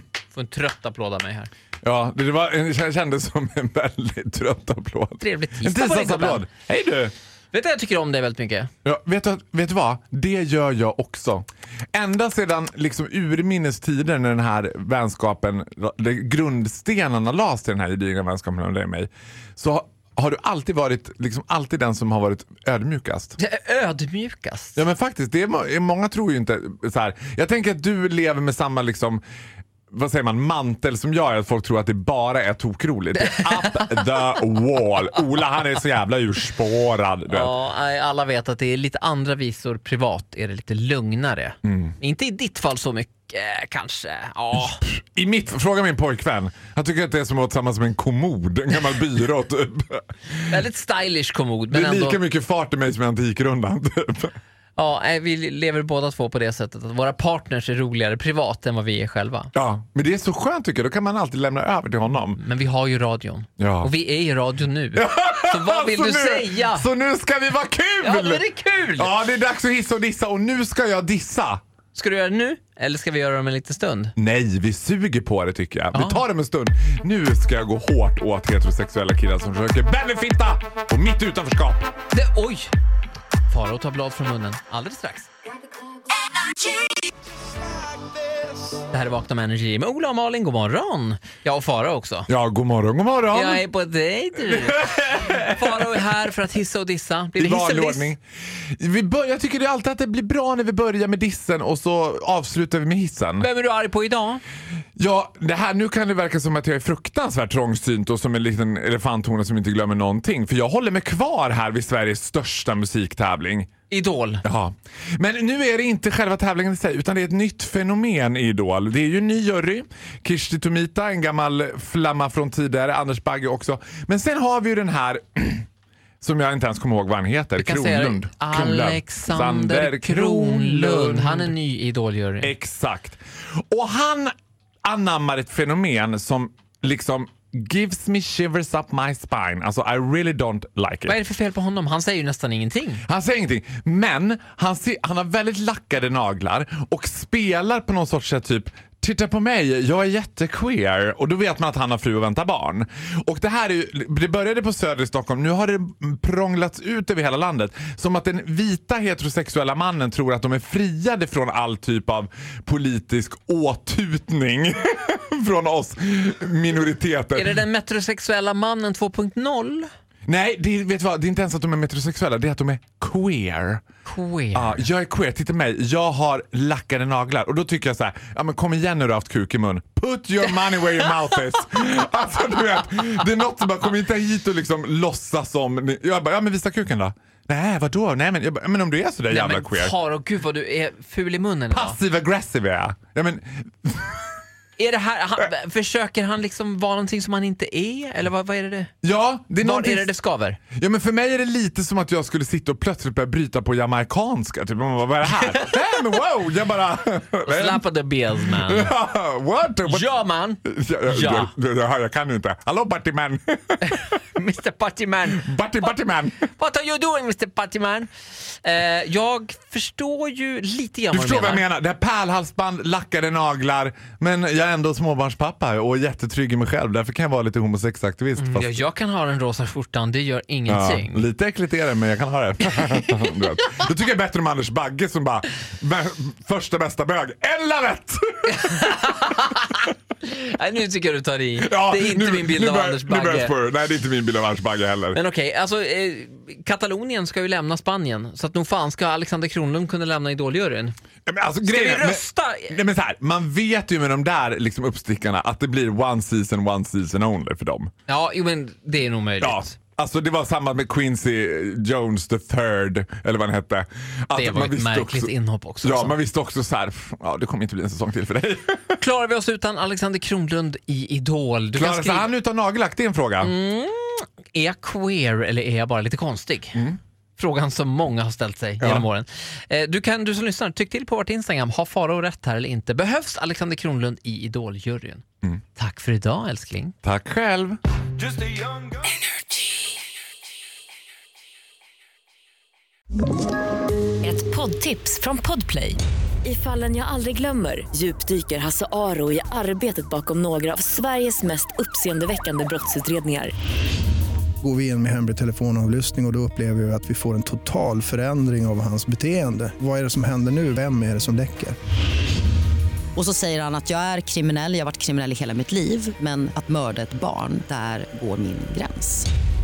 Får en trött applåd av mig här. Ja, det var, det kändes som en väldigt trött applåd. Trevlig tisdag En på dig, tisdagsapplåd. gubben. Hej du! Vet du jag tycker om dig väldigt mycket? Ja, vet, du, vet du vad? Det gör jag också. Ända sedan liksom urminnes tider när den här vänskapen, de grundstenarna lades till den här gedigna vänskapen mellan dig och mig, så har- har du alltid varit liksom, alltid den som har varit ödmjukast. Det är ödmjukast. Ja men faktiskt, det är, må- många tror ju inte så här. Jag tänker att du lever med samma liksom vad säger man, mantel som jag är, att folk tror att det bara är tokroligt. Det är Up the wall. Ola han är så jävla urspårad. Du vet. Ja, nej, alla vet att det är lite andra visor privat, är det lite lugnare. Mm. Inte i ditt fall så mycket kanske. Ja. I mitt, fråga min pojkvän. Han tycker att det är som att vara tillsammans med en kommod, en gammal byrå typ. Väldigt stylish kommod, Det men är ändå. lika mycket fart i mig som i Antikrundan. Typ. Ja, nej, vi lever båda två på det sättet att våra partners är roligare privat än vad vi är själva. Ja, men det är så skönt tycker jag. Då kan man alltid lämna över till honom. Men vi har ju radion. Ja. Och vi är i radion nu. Så vad vill Så du nu, säga? Så nu ska vi vara kul! Ja, men det är kul! Ja, det är dags att hissa och dissa och nu ska jag dissa. Ska du göra det nu eller ska vi göra det om en liten stund? Nej, vi suger på det tycker jag. Ja. Vi tar det med stund. Nu ska jag gå hårt åt heterosexuella killar som försöker benefitta på mitt utanförskap. Det, oj! Farao tar blad från munnen alldeles strax. Det här är Vakna med Energy med Ola och Malin. God morgon! Jag och Farao också. Ja, god morgon, god morgon. Jag är på dejt du. Farao är här för att hissa och dissa. Blir det I hiss vanlig eller diss? ordning. Vi bör, jag tycker det är alltid att det blir bra när vi börjar med dissen och så avslutar vi med hissen. Vem är du arg på idag? Ja, det här, nu kan det verka som att jag är fruktansvärt trångsynt och som en liten elefanthona som inte glömmer någonting. För jag håller mig kvar här vid Sveriges största musiktävling. Idol. Jaha. Men nu är det inte själva tävlingen i sig utan det är ett nytt fenomen i Idol. Det är ju ny jury. Kirsti Tomita, en gammal flamma från tidigare. Anders Bagge också. Men sen har vi ju den här som jag inte ens kommer ihåg vad han heter. Vi kan säga Kronlund. Kronlund. Alexander Sander Eh. Kronlund. Han är ny i Idoljuryn. Exakt. Och han anammar ett fenomen som liksom gives me shivers up my spine. Alltså I really don't like it. Vad är det för fel på honom? Han säger ju nästan ingenting. Han säger ingenting, men han, ser, han har väldigt lackade naglar och spelar på någon sorts sätt typ Titta på mig, jag är jättequeer. Och då vet man att han har fru och väntar barn. Och det här är ju, det började på Söder i Stockholm, nu har det prånglats ut över hela landet. Som att den vita heterosexuella mannen tror att de är friade från all typ av politisk åtutning från oss minoriteter. Är det den metrosexuella mannen 2.0? Nej, det, vet du vad? det är inte ens att de är metrosexuella, det är att de är queer. Queer. Ja, jag är queer, titta mig. Jag har lackade naglar. Och då tycker jag så här, ja men kom igen nu du har haft kuk i mun. Put your money where your mouth is. alltså du vet, det är något som bara, kom inte hit och liksom låtsas som. ni- Jag bara, ja men visa kuken då. Nej vadå? Nej men, jag bara, men om du är sådär Nej, jävla men queer. far och gud vad du är ful i munnen idag. Passiv aggressiv är jag. Ja, men, Är det här, han, försöker han liksom vara någonting som han inte är? Eller vad, vad är det det? ja, det är Var någonting- är det det skaver? Ja men för mig är det lite som att jag skulle sitta och plötsligt börja bryta på jamaicanska. Typ, man bara, vad är det här? Nej men wow! Jag bara... Slap of the bills man. What? What? Ja man! Ja. Ja. Jag, jag, jag, jag kan ju inte. Hallå Battyman! Mr Partyman. Batty Battyman! What are you doing Mr Partyman? Eh, jag förstår ju lite grann Du vad förstår vad jag menar. Det här pärlhalsband, lackade naglar. Men jag är ändå småbarnspappa och är jättetrygg i mig själv. Därför kan jag vara lite homosexaktivist. fast- Ja, Mm, jag kan ha den rosa skjortan, det gör Ja, ingenting. lite äckligt är det men jag kan ha det. Du vet. Då tycker jag bättre om Anders Bagge som bara "Bä- första bästa bög. Eller rätt! Nej, nu tycker jag du tar i. Ja, det är inte nu- min bild nu av börjar- Anders Nu börjar jag Bagge. spåra. Nej det är inte min bild av Anders Bagge heller. Men okej, alltså eh, Katalonien ska ju lämna Spanien, så att nog fan ska Alexander Kronlund kunna lämna Idoljuryn. Ja, Men alltså, Ska vi grejen är- men- rösta? Nej, men så här, man vet ju med de där liksom, uppstickarna att det blir one season, one season only för dem. Ja, jo men det är nog möjligt. Ja. Alltså det var samma med Quincy Jones the third, eller vad han hette. Att Det var man ett visste märkligt inhopp också. Ja, alltså. man visste också så här, "Pff, ja, det kommer inte bli en säsong till för dig. Klarar vi oss utan Alexander Kronlund i Idol? Du kan Klarar sig skriva, han utan nagellack? Det är en fråga. Mm. Är jag queer eller är jag bara lite konstig? Frågan som många har ställt sig Ja. genom åren. Eh, Du, kan, du som lyssnar, tyck till på vårt Instagram. Har Farao rätt här eller inte? Behövs Alexander Kronlund i Idoljuryn? Tack för idag älskling. Tack själv. Ett poddtips från Podplay. I fallen jag aldrig glömmer djupdyker Hasse Aro i arbetet bakom några av Sveriges mest uppseendeväckande brottsutredningar. Går vi in med hemlig telefonavlyssning och, och då upplever vi att vi får en total förändring av hans beteende. Vad är det som händer nu? Vem är det som läcker? Och så säger han att jag är kriminell, jag har varit kriminell i hela mitt liv men att mörda ett barn, där går min gräns.